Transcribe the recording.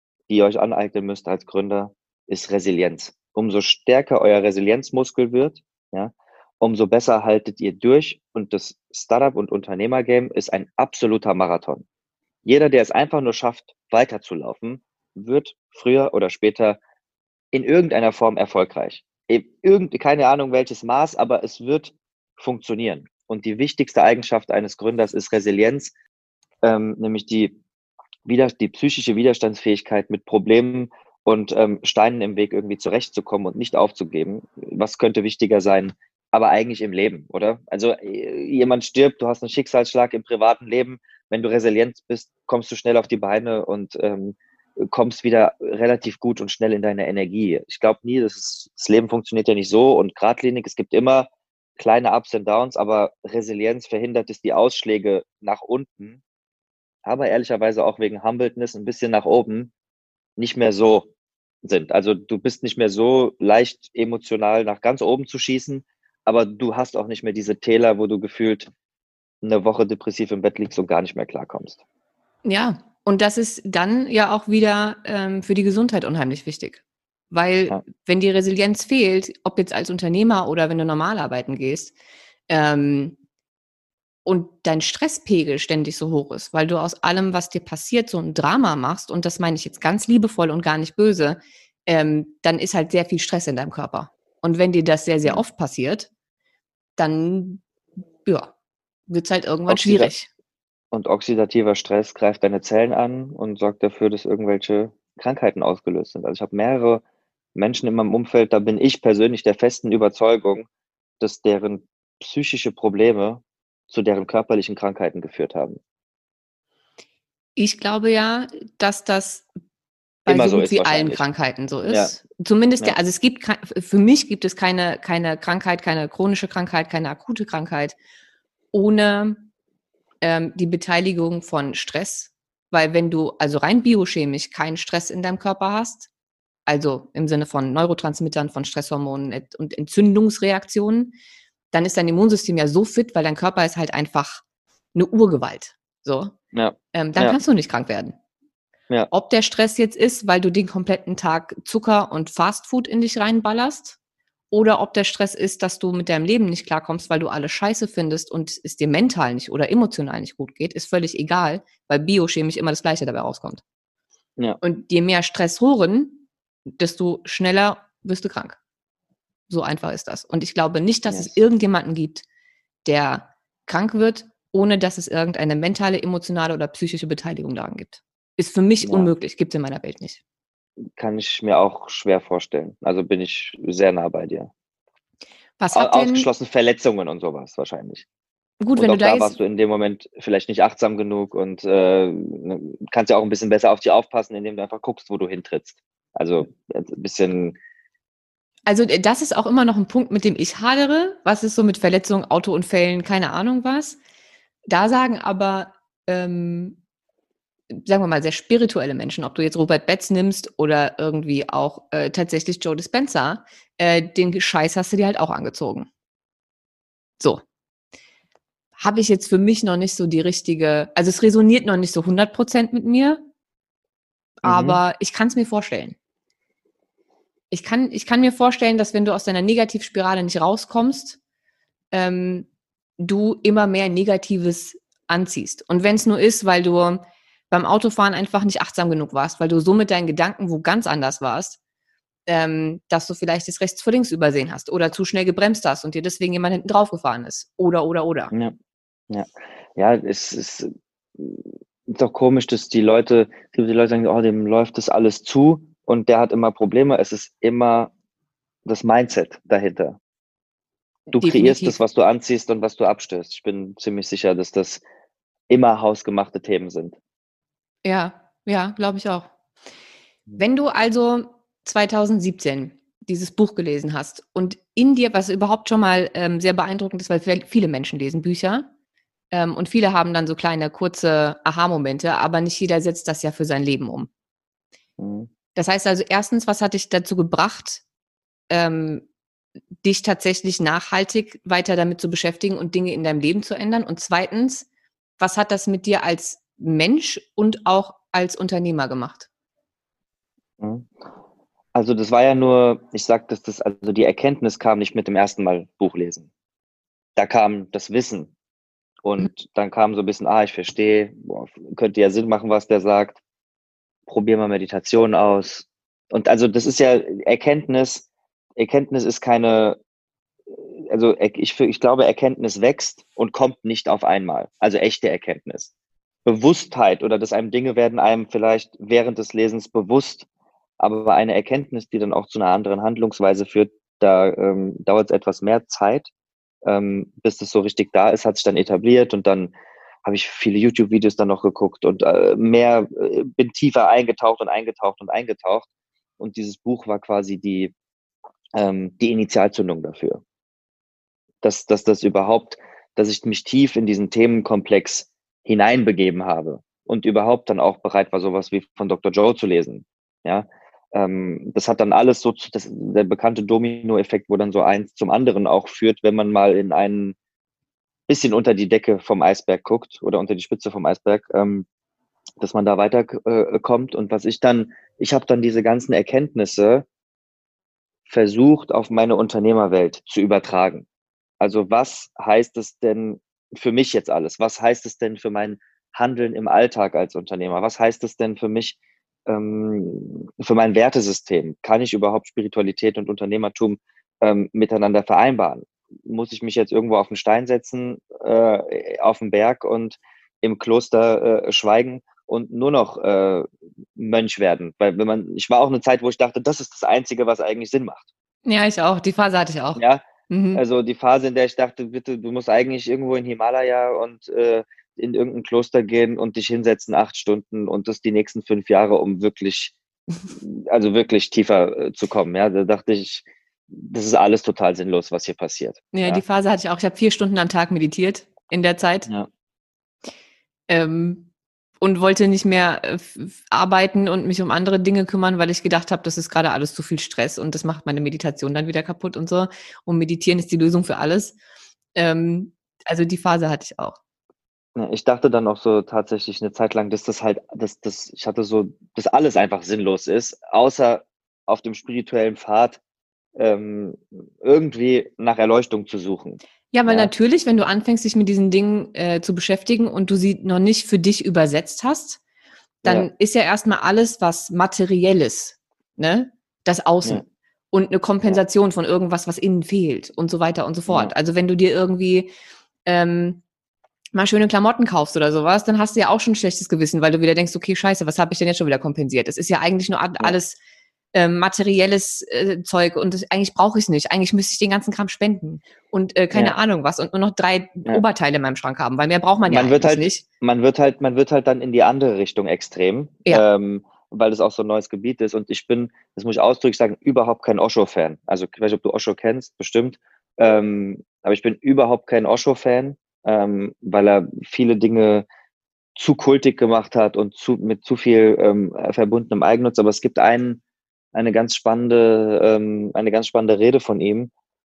die ihr euch aneignen müsst als Gründer, ist Resilienz. Umso stärker euer Resilienzmuskel wird, ja, umso besser haltet ihr durch. Und das Startup- und Unternehmergame ist ein absoluter Marathon. Jeder, der es einfach nur schafft, weiterzulaufen, wird früher oder später in irgendeiner Form erfolgreich. Irgend, keine Ahnung welches Maß, aber es wird funktionieren. Und die wichtigste Eigenschaft eines Gründers ist Resilienz, ähm, nämlich die, wieder, die psychische Widerstandsfähigkeit mit Problemen und ähm, Steinen im Weg irgendwie zurechtzukommen und nicht aufzugeben. Was könnte wichtiger sein, aber eigentlich im Leben, oder? Also äh, jemand stirbt, du hast einen Schicksalsschlag im privaten Leben. Wenn du resilient bist, kommst du schnell auf die Beine und ähm, kommst wieder relativ gut und schnell in deine Energie. Ich glaube nie, dass es, das Leben funktioniert ja nicht so und geradlinig. Es gibt immer kleine Ups und Downs, aber Resilienz verhindert es die Ausschläge nach unten, aber ehrlicherweise auch wegen Humbledness ein bisschen nach oben nicht mehr so sind. Also du bist nicht mehr so leicht emotional nach ganz oben zu schießen, aber du hast auch nicht mehr diese Täler, wo du gefühlt eine Woche depressiv im Bett liegst und gar nicht mehr klarkommst. Ja, und das ist dann ja auch wieder ähm, für die Gesundheit unheimlich wichtig. Weil ja. wenn die Resilienz fehlt, ob jetzt als Unternehmer oder wenn du normal arbeiten gehst, ähm, und dein Stresspegel ständig so hoch ist, weil du aus allem, was dir passiert, so ein Drama machst, und das meine ich jetzt ganz liebevoll und gar nicht böse, ähm, dann ist halt sehr viel Stress in deinem Körper. Und wenn dir das sehr, sehr oft passiert, dann ja, wird es halt irgendwann Oxida schwierig. Und oxidativer Stress greift deine Zellen an und sorgt dafür, dass irgendwelche Krankheiten ausgelöst sind. Also ich habe mehrere Menschen in meinem Umfeld, da bin ich persönlich der festen Überzeugung, dass deren psychische Probleme zu deren körperlichen Krankheiten geführt haben. Ich glaube ja, dass das bei Immer so gut wie allen Krankheiten so ist. Ja. Zumindest, ja. Der, also es gibt, für mich gibt es keine, keine Krankheit, keine chronische Krankheit, keine akute Krankheit ohne ähm, die Beteiligung von Stress. Weil wenn du also rein biochemisch keinen Stress in deinem Körper hast, also im Sinne von Neurotransmittern, von Stresshormonen und Entzündungsreaktionen, dann ist dein Immunsystem ja so fit, weil dein Körper ist halt einfach eine Urgewalt. So. Ja. Ähm, dann ja. kannst du nicht krank werden. Ja. Ob der Stress jetzt ist, weil du den kompletten Tag Zucker und Fastfood in dich reinballerst, oder ob der Stress ist, dass du mit deinem Leben nicht klarkommst, weil du alles scheiße findest und es dir mental nicht oder emotional nicht gut geht, ist völlig egal, weil biochemisch immer das Gleiche dabei rauskommt. Ja. Und je mehr Stress horen, desto schneller wirst du krank. So einfach ist das. Und ich glaube nicht, dass yes. es irgendjemanden gibt, der krank wird, ohne dass es irgendeine mentale, emotionale oder psychische Beteiligung daran gibt. Ist für mich ja. unmöglich, gibt es in meiner Welt nicht. Kann ich mir auch schwer vorstellen. Also bin ich sehr nah bei dir. Was hat Ausgeschlossen Verletzungen und sowas wahrscheinlich. Gut, und wenn du da, da warst du in dem Moment vielleicht nicht achtsam genug und äh, ne, kannst ja auch ein bisschen besser auf dich aufpassen, indem du einfach guckst, wo du hintrittst. Also ein bisschen also äh, das ist auch immer noch ein Punkt, mit dem ich hadere. Was ist so mit Verletzungen, Autounfällen, keine Ahnung was. Da sagen aber, ähm, sagen wir mal, sehr spirituelle Menschen, ob du jetzt Robert Betz nimmst oder irgendwie auch äh, tatsächlich Joe Dispenza, äh, den Scheiß hast du dir halt auch angezogen. So. Habe ich jetzt für mich noch nicht so die richtige, also es resoniert noch nicht so 100% mit mir, mhm. aber ich kann es mir vorstellen ich kann, ich kann mir vorstellen, dass wenn du aus deiner Negativspirale nicht rauskommst, ähm, du immer mehr Negatives anziehst. Und wenn es nur ist, weil du beim Autofahren einfach nicht achtsam genug warst, weil du so mit deinen Gedanken wo ganz anders warst, ähm, dass du vielleicht das rechts vor links übersehen hast oder zu schnell gebremst hast und dir deswegen jemand hinten drauf gefahren ist. Oder, oder, oder. Ja, ja. ja es ist doch komisch, dass die Leute, die Leute sagen, oh, dem läuft das alles zu und der hat immer Probleme. Es ist immer das Mindset dahinter. Du Definitiv. kreierst das, was du anziehst und was du abstößt. Ich bin ziemlich sicher, dass das immer hausgemachte Themen sind. Ja, ja, glaube ich auch. Wenn du also 2017 dieses Buch gelesen hast und in dir, was überhaupt schon mal ähm, sehr beeindruckend ist, weil viele Menschen lesen Bücher ähm, und viele haben dann so kleine, kurze Aha-Momente, aber nicht jeder setzt das ja für sein Leben um. Mhm. Das heißt also, erstens, was hat dich dazu gebracht, ähm, dich tatsächlich nachhaltig weiter damit zu beschäftigen und Dinge in deinem Leben zu ändern? Und zweitens, was hat das mit dir als Mensch und auch als Unternehmer gemacht? Mhm. Also das war ja nur, ich sag, dass das, also die Erkenntnis kam nicht mit dem ersten Mal Buchlesen. Da kam das Wissen. Und mhm. dann kam so ein bisschen, ah, ich verstehe, boah, könnte ja Sinn machen, was der sagt. Probier mal Meditation aus. Und also das ist ja Erkenntnis. Erkenntnis ist keine, also ich, ich glaube, Erkenntnis wächst und kommt nicht auf einmal. Also echte Erkenntnis. Bewusstheit oder dass einem Dinge werden einem vielleicht während des Lesens bewusst aber eine Erkenntnis, die dann auch zu einer anderen Handlungsweise führt, da ähm, dauert es etwas mehr Zeit, ähm, bis das so richtig da ist, hat sich dann etabliert und dann habe ich viele YouTube-Videos dann noch geguckt und äh, mehr, äh, bin tiefer eingetaucht und eingetaucht und eingetaucht. Und dieses Buch war quasi die, ähm, die Initialzündung dafür. Dass, dass das überhaupt, dass ich mich tief in diesen Themenkomplex hineinbegeben habe und überhaupt dann auch bereit war, sowas wie von Dr. Joe zu lesen. Ja, ähm, das hat dann alles so, das, der bekannte Domino-Effekt, wo dann so eins zum anderen auch führt, wenn man mal in ein bisschen unter die Decke vom Eisberg guckt oder unter die Spitze vom Eisberg, ähm, dass man da weiterkommt. Äh, und was ich dann, ich habe dann diese ganzen Erkenntnisse versucht, auf meine Unternehmerwelt zu übertragen. Also was heißt es denn für mich jetzt alles? Was heißt es denn für mein Handeln im Alltag als Unternehmer? Was heißt es denn für mich, ähm, für mein Wertesystem? Kann ich überhaupt Spiritualität und Unternehmertum ähm, miteinander vereinbaren? Muss ich mich jetzt irgendwo auf den Stein setzen, äh, auf den Berg und im Kloster äh, schweigen und nur noch äh, Mönch werden? Weil wenn man, ich war auch eine Zeit, wo ich dachte, das ist das Einzige, was eigentlich Sinn macht. Ja, ich auch. Die Phase hatte ich auch. Ja. Mhm. Also die Phase, in der ich dachte, bitte, du musst eigentlich irgendwo in Himalaya und äh, in irgendein Kloster gehen und dich hinsetzen acht Stunden und das die nächsten fünf Jahre, um wirklich, also wirklich tiefer äh, zu kommen. Ja, da dachte ich, das ist alles total sinnlos, was hier passiert. Ja, ja. die Phase hatte ich auch. Ich habe vier Stunden am Tag meditiert in der Zeit. Ja. Ähm, und wollte nicht mehr äh, arbeiten und mich um andere Dinge kümmern, weil ich gedacht habe, das ist gerade alles zu viel Stress und das macht meine Meditation dann wieder kaputt und so. Und meditieren ist die Lösung für alles. Ähm, also die Phase hatte ich auch. Ich dachte dann auch so tatsächlich eine Zeit lang, dass das halt, dass das, ich hatte so, dass alles einfach sinnlos ist, außer auf dem spirituellen Pfad ähm, irgendwie nach Erleuchtung zu suchen. Ja, weil ja. natürlich, wenn du anfängst, dich mit diesen Dingen äh, zu beschäftigen und du sie noch nicht für dich übersetzt hast, dann ja. ist ja erstmal alles, was materielles, ne, das Außen. Ja. Und eine Kompensation von irgendwas, was innen fehlt und so weiter und so fort. Also wenn du dir irgendwie ähm, mal schöne Klamotten kaufst oder sowas, dann hast du ja auch schon ein schlechtes Gewissen, weil du wieder denkst, okay, scheiße, was habe ich denn jetzt schon wieder kompensiert? Es ist ja eigentlich nur alles äh, materielles äh, Zeug und das, eigentlich brauche ich es nicht. Eigentlich müsste ich den ganzen Kram spenden und äh, keine ja. Ahnung was und nur noch drei ja. Oberteile in meinem Schrank haben, weil mehr braucht man, man ja wird halt, nicht. Man wird halt, man wird halt dann in die andere Richtung extrem. Ja. Ähm, weil das auch so ein neues Gebiet ist. Und ich bin, das muss ich ausdrücklich sagen, überhaupt kein Osho-Fan. Also ich weiß nicht, ob du Osho kennst, bestimmt. Ähm, aber ich bin überhaupt kein Osho-Fan ähm, weil er viele Dinge zu kultig gemacht hat und zu, mit zu viel ähm, verbundenem Eigennutz. Aber es gibt einen, eine ganz spannende, ähm, eine ganz spannende Rede von ihm.